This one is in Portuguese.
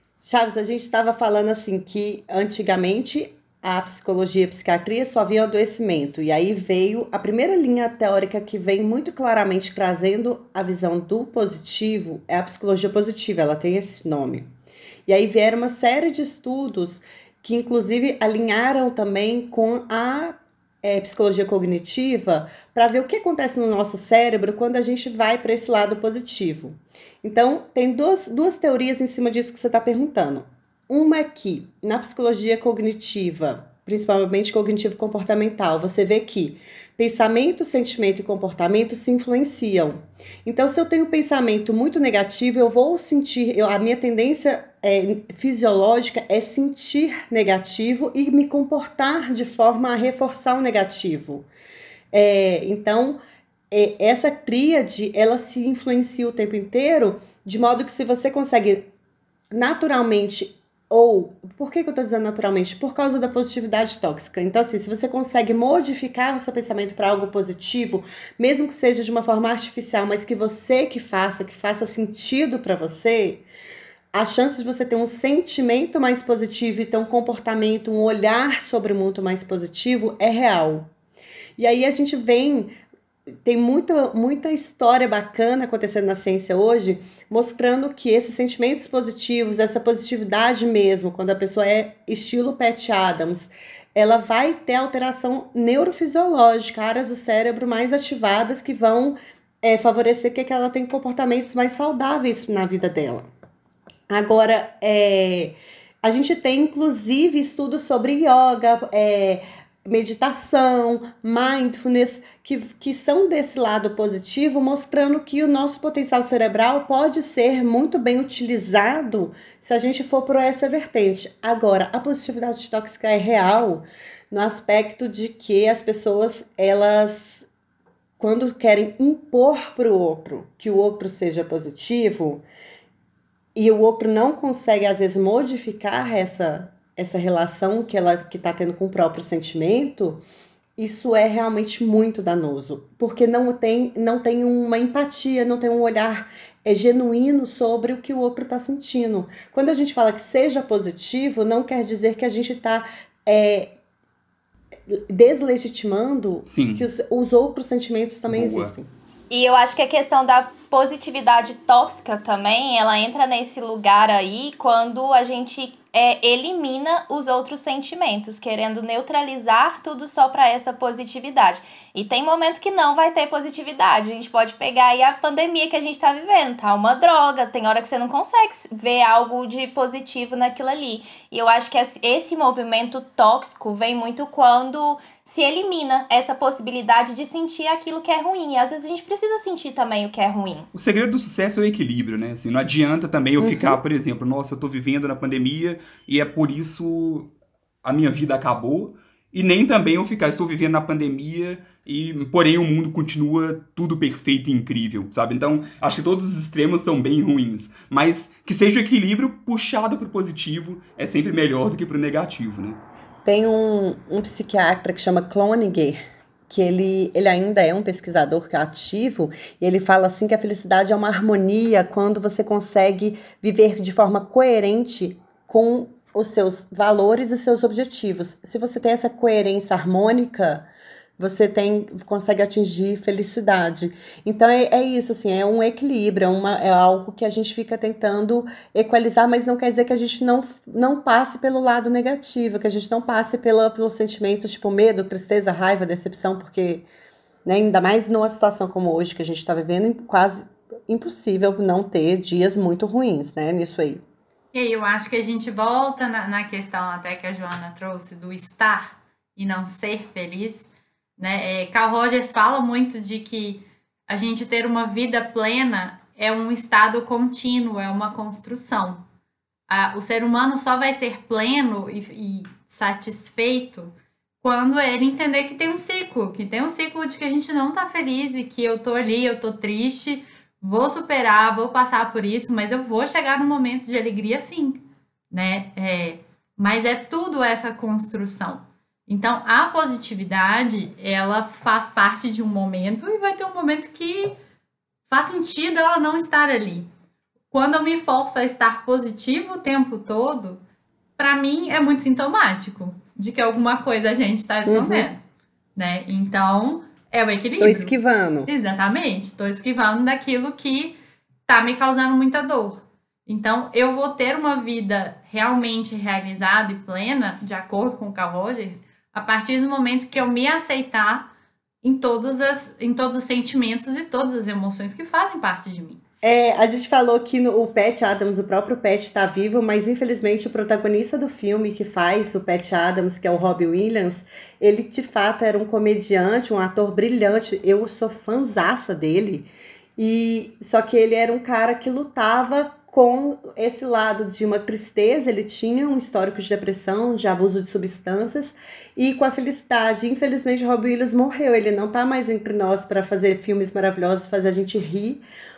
Chaves, a gente estava falando assim que antigamente a psicologia e a psiquiatria só via adoecimento, e aí veio a primeira linha teórica que vem muito claramente trazendo a visão do positivo, é a psicologia positiva, ela tem esse nome. E aí vieram uma série de estudos que inclusive alinharam também com a é, psicologia cognitiva para ver o que acontece no nosso cérebro quando a gente vai para esse lado positivo. Então, tem duas, duas teorias em cima disso que você está perguntando. Uma é que na psicologia cognitiva, principalmente cognitivo-comportamental, você vê que pensamento, sentimento e comportamento se influenciam. Então, se eu tenho um pensamento muito negativo, eu vou sentir, eu, a minha tendência é, fisiológica é sentir negativo e me comportar de forma a reforçar o negativo. É, então, é, essa tríade, ela se influencia o tempo inteiro, de modo que se você consegue naturalmente ou, por que, que eu estou dizendo naturalmente? Por causa da positividade tóxica. Então, assim, se você consegue modificar o seu pensamento para algo positivo, mesmo que seja de uma forma artificial, mas que você que faça, que faça sentido para você, a chance de você ter um sentimento mais positivo e ter um comportamento, um olhar sobre o mundo mais positivo é real. E aí a gente vem tem muita, muita história bacana acontecendo na ciência hoje, mostrando que esses sentimentos positivos, essa positividade mesmo, quando a pessoa é estilo Pat Adams, ela vai ter alteração neurofisiológica, áreas do cérebro mais ativadas que vão é, favorecer que ela tenha comportamentos mais saudáveis na vida dela. Agora, é, a gente tem inclusive estudos sobre yoga, é, meditação, mindfulness, que, que são desse lado positivo, mostrando que o nosso potencial cerebral pode ser muito bem utilizado se a gente for por essa vertente. Agora, a positividade tóxica é real no aspecto de que as pessoas, elas, quando querem impor para o outro que o outro seja positivo, e o outro não consegue, às vezes, modificar essa, essa relação que ela que está tendo com o próprio sentimento, isso é realmente muito danoso, porque não tem, não tem uma empatia, não tem um olhar é genuíno sobre o que o outro está sentindo. Quando a gente fala que seja positivo, não quer dizer que a gente está é, deslegitimando Sim. que os, os outros sentimentos também Boa. existem. E eu acho que a questão da positividade tóxica também, ela entra nesse lugar aí quando a gente é, elimina os outros sentimentos, querendo neutralizar tudo só para essa positividade. E tem momento que não vai ter positividade. A gente pode pegar aí a pandemia que a gente tá vivendo, tá uma droga, tem hora que você não consegue ver algo de positivo naquilo ali. E eu acho que esse movimento tóxico vem muito quando se elimina essa possibilidade de sentir aquilo que é ruim. E às vezes a gente precisa sentir também o que é ruim. O segredo do sucesso é o equilíbrio, né? Assim, não adianta também eu Uhum. ficar, por exemplo, nossa, eu tô vivendo na pandemia e é por isso a minha vida acabou. E nem também eu ficar, estou vivendo na pandemia e, porém, o mundo continua tudo perfeito e incrível, sabe? Então, acho que todos os extremos são bem ruins. Mas que seja o equilíbrio puxado pro positivo é sempre melhor do que pro negativo, né? Tem um, um psiquiatra que chama Cloninger, que ele, ele ainda é um pesquisador ativo, e ele fala assim que a felicidade é uma harmonia quando você consegue viver de forma coerente com os seus valores e seus objetivos. Se você tem essa coerência harmônica, você tem consegue atingir felicidade. Então é, é isso, assim, é um equilíbrio, é, uma, é algo que a gente fica tentando equalizar, mas não quer dizer que a gente não, não passe pelo lado negativo, que a gente não passe pela, pelos sentimentos tipo medo, tristeza, raiva, decepção, porque né, ainda mais numa situação como hoje que a gente está vivendo, quase impossível não ter dias muito ruins, né, nisso aí. E aí eu acho que a gente volta na, na questão até que a Joana trouxe do estar e não ser feliz, né? É, Carl Rogers fala muito de que a gente ter uma vida plena é um estado contínuo, é uma construção. A, o ser humano só vai ser pleno e, e satisfeito quando ele entender que tem um ciclo, que tem um ciclo de que a gente não tá feliz e que eu tô ali, eu tô triste, vou superar, vou passar por isso, mas eu vou chegar num momento de alegria sim, né? É, mas é tudo essa construção. Então, a positividade, ela faz parte de um momento e vai ter um momento que faz sentido ela não estar ali. Quando eu me forço a estar positivo o tempo todo, para mim é muito sintomático de que alguma coisa a gente está escondendo, né? Então, é o Tô equilíbrio. esquivando. Exatamente, estou esquivando daquilo que tá me causando muita dor. Então, eu vou ter uma vida realmente realizada e plena, de acordo com o Carl Rogers, a partir do momento que eu me aceitar em todos, as, em todos os sentimentos e todas as emoções que fazem parte de mim. É, a gente falou que no, o Pat Adams, o próprio Pat está vivo, mas infelizmente o protagonista do filme que faz o Pat Adams, que é o Robbie Williams, ele de fato era um comediante, um ator brilhante. Eu sou fanzaça dele. E só que ele era um cara que lutava com esse lado de uma tristeza, ele tinha um histórico de depressão, de abuso de substâncias e com a felicidade. Infelizmente, Robbie Williams morreu, ele não tá mais entre nós para fazer filmes maravilhosos, fazer a gente rir.